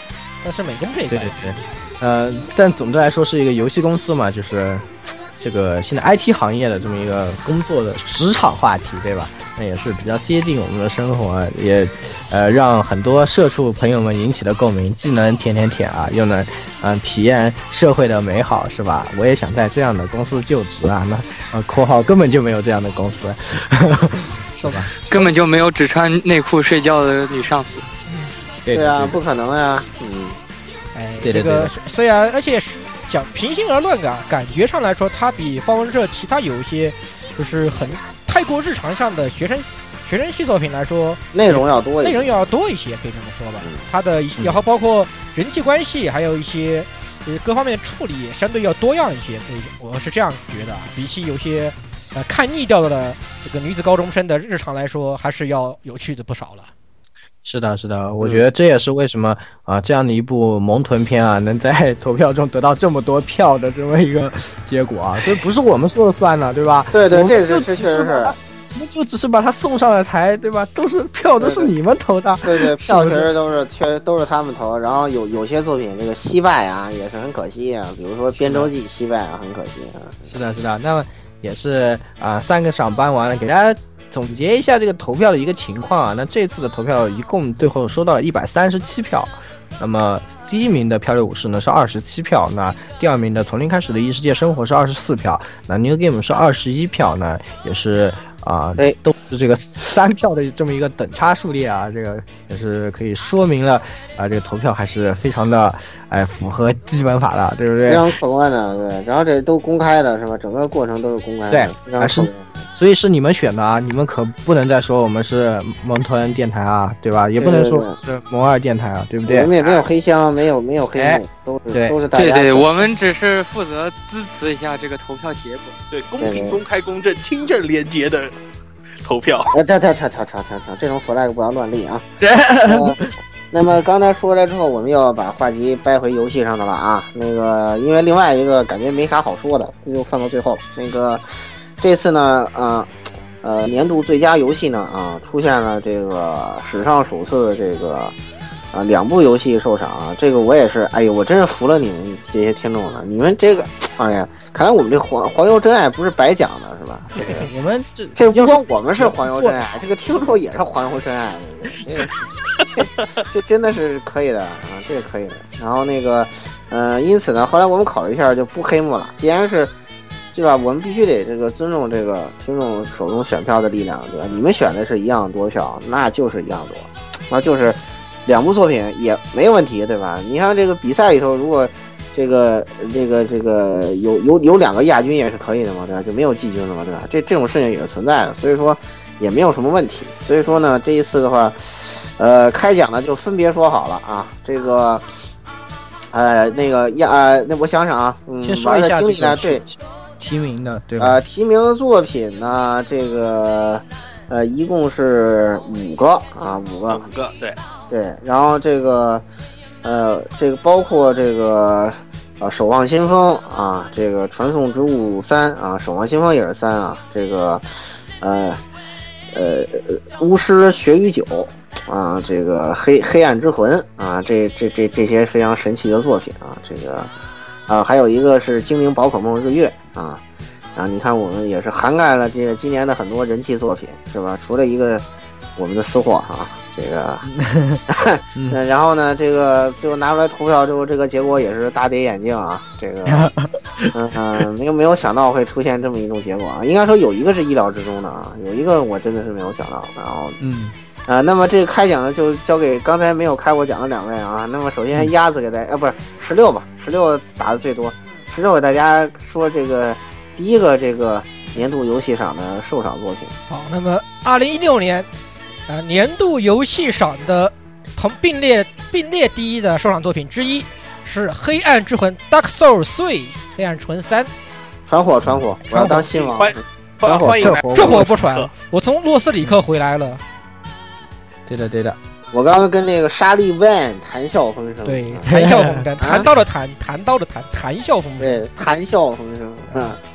但是美工这一对块对对，呃，但总的来说是一个游戏公司嘛，就是这个现在 IT 行业的这么一个工作的职场话题，对吧？那也是比较接近我们的生活，啊也呃让很多社畜朋友们引起了共鸣，既能舔舔舔啊，又能嗯、呃体验社会的美好，是吧？我也想在这样的公司就职啊，那呃（括号根本就没有这样的公司），是吧？根本就没有只穿内裤睡觉的女上司。对对啊，对不可能呀，嗯，哎，对对这对个对虽虽然，而且是讲平心而论啊，感觉上来说，它比方文社其他有一些就是很太过日常向的学生学生系作品来说，内容要多一内点容。要多一些，可以这么说吧。它的一些然后包括人际关系，还有一些呃各方面的处理，相对要多样一些。可以，我是这样觉得啊，比起有些呃看腻掉的这个女子高中生的日常来说，还是要有趣的不少了。是的，是的，嗯我觉得这也是为什么啊、这样的一部萌臀片啊，能在投票中得到这么多票的这么一个结果啊，这不是我们说了算的，对吧？对对我们这就这这只确实把它是，我们就只是把它送上了台，对吧？都是票，都是对对你们投的，对对，票 是确不是实都是确都是他们投，然后有有些作品这个惜败啊，也是很可惜啊，比如说《边州记》惜败啊，很可惜啊。是的，是的，那么也是啊、三个赏颁完了，给大家总结一下这个投票的一个情况啊。那这次的投票一共最后收到了一百三十七票，那么第一名的《漂流武士》呢是二十七票，那第二名的《从零开始的异世界生活》是二十四票，那 New Game 是二十一票呢，也是啊，哎都是这个三票的这么一个等差数列啊，这个也是可以说明了啊，这个投票还是非常的哎符合基本法的，对不对？非常客观的，对，然后这都公开的是吧？整个过程都是公开的，对非常还客是观。所以是你们选的啊，你们可不能再说我们是蒙屯电台啊，对吧？也不能说是蒙二电台啊，对不我对们？也没有黑箱，没有没有黑哎幕，都对是都是大家对对，我们只是负责支持一下这个投票结果。对，公对平、公开、公正、清正廉洁的投票。哎，停停停停停停停，这种 flag 不要乱立啊！呃那么刚才说了之后，我们要把话题掰回游戏上的了啊。那个，因为另外一个感觉没啥好说的，这就放到最后了。那个，这次呢，啊、呃，年度最佳游戏呢，啊、出现了这个史上首次的这个，啊、两部游戏受赏啊。这个我也是，哎呦，我真是服了你们这些听众了。你们这个，哎呀，看来我们这黄黄油真爱不是白讲的，是吧？这个。我们这这不要是光我们是黄油真爱，这个听众也是黄油真爱，这个这这真的是可以的啊，这是可以的。然后那个，呃，因此呢，后来我们考虑一下，就不黑幕了。既然是，对吧？我们必须得这个尊重这个听众手中选票的力量，对吧？你们选的是一样多票，那就是一样多，那就是两部作品也没问题，对吧？你像这个比赛里头，如果这个这个这个有有有两个亚军也是可以的嘛，对吧？就没有季军了嘛，对吧？这这种事情也是存在的，所以说也没有什么问题。所以说呢，这一次的话，呃，开奖呢就分别说好了啊，这个。呃，那个亚，呃，那我想想啊，嗯，先说一下经这理呢，个对，提名的，对吧？呃，提名的作品呢，这个呃，一共是五个啊，五个五个对，对，然后这个呃，这个包括这个呃，守望先锋啊，这个传送之物三啊，守望先锋也是三啊，这个呃呃，巫师学与酒啊，这个黑黑暗之魂啊，这这这这些非常神奇的作品啊，这个啊，还有一个是精灵宝可梦日月啊。啊，你看，我们也是涵盖了这个今年的很多人气作品，是吧？除了一个我们的私货啊，这个那然后呢，这个最后拿出来投票之后，这个结果也是大跌眼镜啊！这个，嗯、嗯，没有没有想到会出现这么一种结果啊！应该说有一个是意料之中的啊，有一个我真的是没有想到。然后嗯，啊、那么这个开奖呢，就交给刚才没有开过奖的两位啊。那么首先呃鸭子给大家，啊，不是十六吧，十六打的最多，十六给大家说这个第一个这个年度游戏赏的受赏作品。好，那么二零一六年，呃，年度游戏赏的同并列并列第一的收赏作品之一是《黑暗之魂》（Dark Souls 3：黑暗之魂三传火，传火，我要当新王。欢传欢火欢迎这来活这我会儿不传了，我从洛斯里克回来了。对的对的，我刚刚跟那个莎莉万谈笑风生，对，啊谈笑风生，谈啊到了谈，谈到了谈，谈笑风生。对，谈笑风生。嗯，